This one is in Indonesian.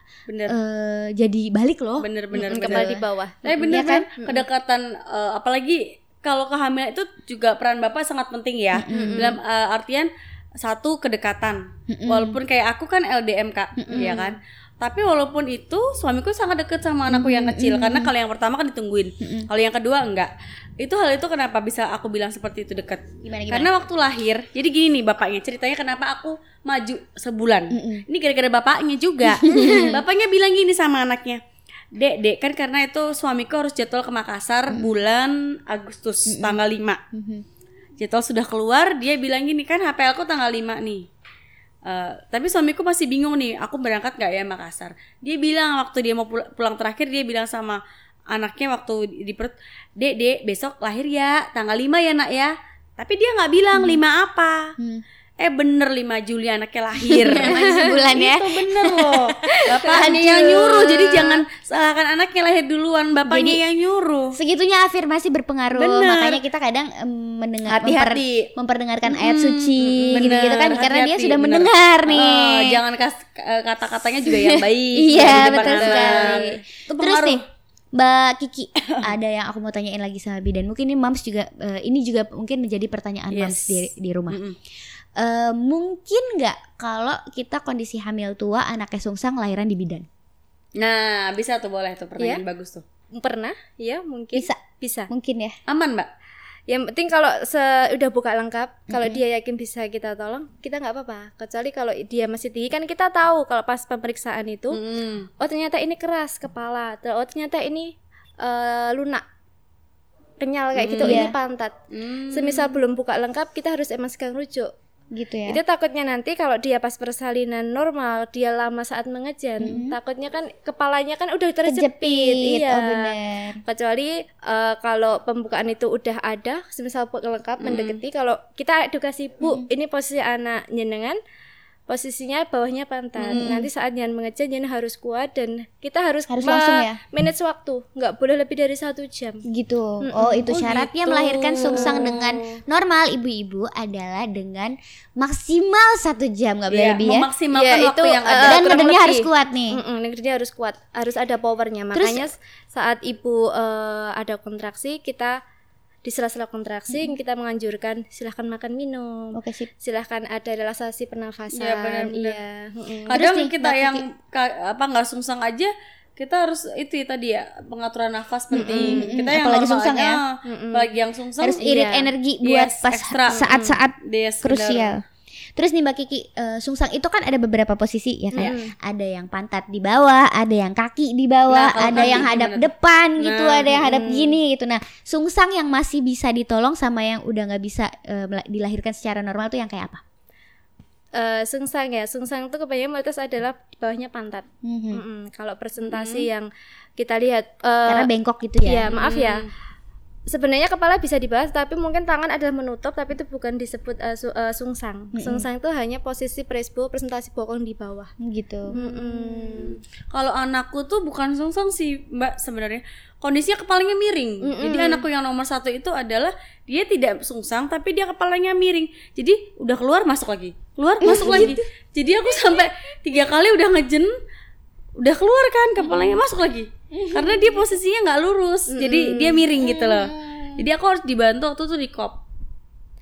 Bener. eh, jadi balik loh bener bener Mm, bener. Kembali di bawah. Tapi Iya bener kan? kan kedekatan eh, apalagi kalau kehamilan itu juga peran bapak sangat penting ya. Dalam eh, artian satu kedekatan. Mm-mm. Walaupun kayak aku kan LDM kak, ya kan. Tapi walaupun itu suamiku sangat deket sama anakku yang kecil karena kalau yang pertama kan ditungguin, kalau yang kedua enggak. Itu hal itu kenapa bisa aku bilang seperti itu dekat? gimana gimana Karena waktu lahir, jadi gini nih bapaknya ceritanya kenapa aku maju sebulan. Mm-mm. Ini gara-gara bapaknya juga. bapaknya bilang gini sama anaknya. Dek, dek kan karena itu suamiku harus jadwal ke Makassar bulan Agustus tanggal 5. Mhm. Jadwal sudah keluar, dia bilang gini kan HPL aku tanggal 5 nih. Eh, tapi suamiku masih bingung nih, aku berangkat nggak ya Makassar? Dia bilang waktu dia mau pul- pulang terakhir dia bilang sama anaknya waktu di- di perut, "Dek, Dek, besok lahir ya, tanggal 5 ya, Nak ya." Tapi dia nggak bilang 5 apa. Hmm. Eh bener 5 Juli anaknya lahir. Masih sebulan ya Itu bener loh. Bapaknya yang nyuruh, jadi jangan salahkan anaknya lahir duluan, bapaknya Jadi- yang nyuruh. segitunya afirmasi berpengaruh Bener. makanya kita kadang em, mendengar memper- Hati-hati. memperdengarkan ayat suci Mm, gitu-gitu kan bener, karena dia hati-hati, sudah bener. mendengar nih Eh, jangan kas- eh, kata-katanya juga yang baik. Iya jangan di depan betul anak. sekali. Itu Terus pengaruh. nih Mbak Kiki ada yang aku mau tanyain lagi sama Bidan. Mungkin ini Mams juga eh, ini juga mungkin menjadi pertanyaan Yes. Mams di di rumah. Mm-mm. Eh, mungkin nggak kalau kita kondisi hamil tua anaknya sungsang lahiran di bidan? Nah, bisa tuh boleh tuh pertanyaan Iya. bagus tuh. Pernah? Ya, mungkin Bisa bisa. mungkin ya. Aman, Mbak? Yang penting kalau se- udah buka lengkap, kalau dia yakin bisa kita tolong, kita nggak apa-apa. Kecuali kalau dia masih tinggi kan kita tahu kalau pas pemeriksaan itu, Mm. Mm-mm. oh ternyata ini keras kepala, ter- oh ternyata ini eh, lunak, kenyal kayak gitu, Hmm, ini iya. pantat. Mm. Semisal belum buka lengkap, kita harus emang sekarang rujuk. Gitu ya. Itu takutnya nanti kalau dia pas persalinan normal, dia lama saat mengejan, Hmm. takutnya kan kepalanya kan udah terjepit. Terjepit. iya. Oh benar. Kecuali eh, kalau pembukaan itu udah ada, semisal buka lengkap Hmm. mendekati kalau kita edukasi Bu, ini posisi anak nyenengan posisinya bawahnya pantat. Nanti saat nyen mengejan nyen harus kuat dan kita harus, Hmm. Harus ma- langsung ya? manage waktu, nggak boleh lebih dari satu jam. Gitu. Oh, itu Oh, syaratnya gitu. melahirkan sungsang dengan Iya, normal ibu-ibu adalah dengan maksimal satu jam nggak boleh Iya, lebih ya. memaksimalkan Iya, waktu itu, yang ada. eh, Dan kurang badannya lebih. harus kuat nih. Mm-mm, negeri dia harus kuat, harus ada powernya. Makanya s- saat ibu eh, ada kontraksi, kita di sela-sela kontraksi kita menganjurkan silahkan makan minum, Oke sip. silahkan ada relaksasi pernafasan. Iya, benar-benar. Iya, mm-mm. kadang Terus nih, kita Mbak yang ka- apa nggak sungsang aja kita harus itu ya tadi ya pengaturan nafas penting mm, kita yang apalagi normal sungsang ya. aja, apalagi yang sungsang harus irit iya. energi buat Yes, pas extra. saat-saat Yes, benar. krusial. Terus nih Mbak Kiki, eh, sungsang itu kan ada beberapa posisi ya kayak Iya. ada yang pantat di bawah, ada yang kaki di bawah, Nah, kalau ada kaki yang hadap gimana tuh? depan gitu, Nah, ada yang hadap gini gitu. Nah, sungsang yang masih bisa ditolong sama yang udah nggak bisa eh, mela- dilahirkan secara normal tuh yang kayak apa? Eh, sungsang ya, sungsang itu kebanyakan mayoritas adalah di bawahnya pantat. Mhm. Mm-mm. Kalau presentasi yang kita lihat, Mm-hmm. eh, Karena bengkok gitu ya ya. maaf ya. Sebenarnya kepala bisa dibahas, tapi mungkin tangan adalah menutup, tapi itu bukan disebut eh, su- eh, sungsang. Sungsang itu hanya posisi presbo, presentasi bokong di bawah. Gitu. Mm-mm. kalau anakku tuh bukan sungsang sih mbak sebenarnya kondisinya kepalanya miring jadi anakku yang nomor satu itu adalah dia tidak sungsang tapi dia kepalanya miring jadi udah keluar masuk lagi keluar masuk lagi jadi aku sampai tiga kali udah ngejen udah keluar kan kepalanya masuk lagi karena dia posisinya nggak lurus jadi dia miring gitu loh jadi aku harus dibantu waktu itu di kop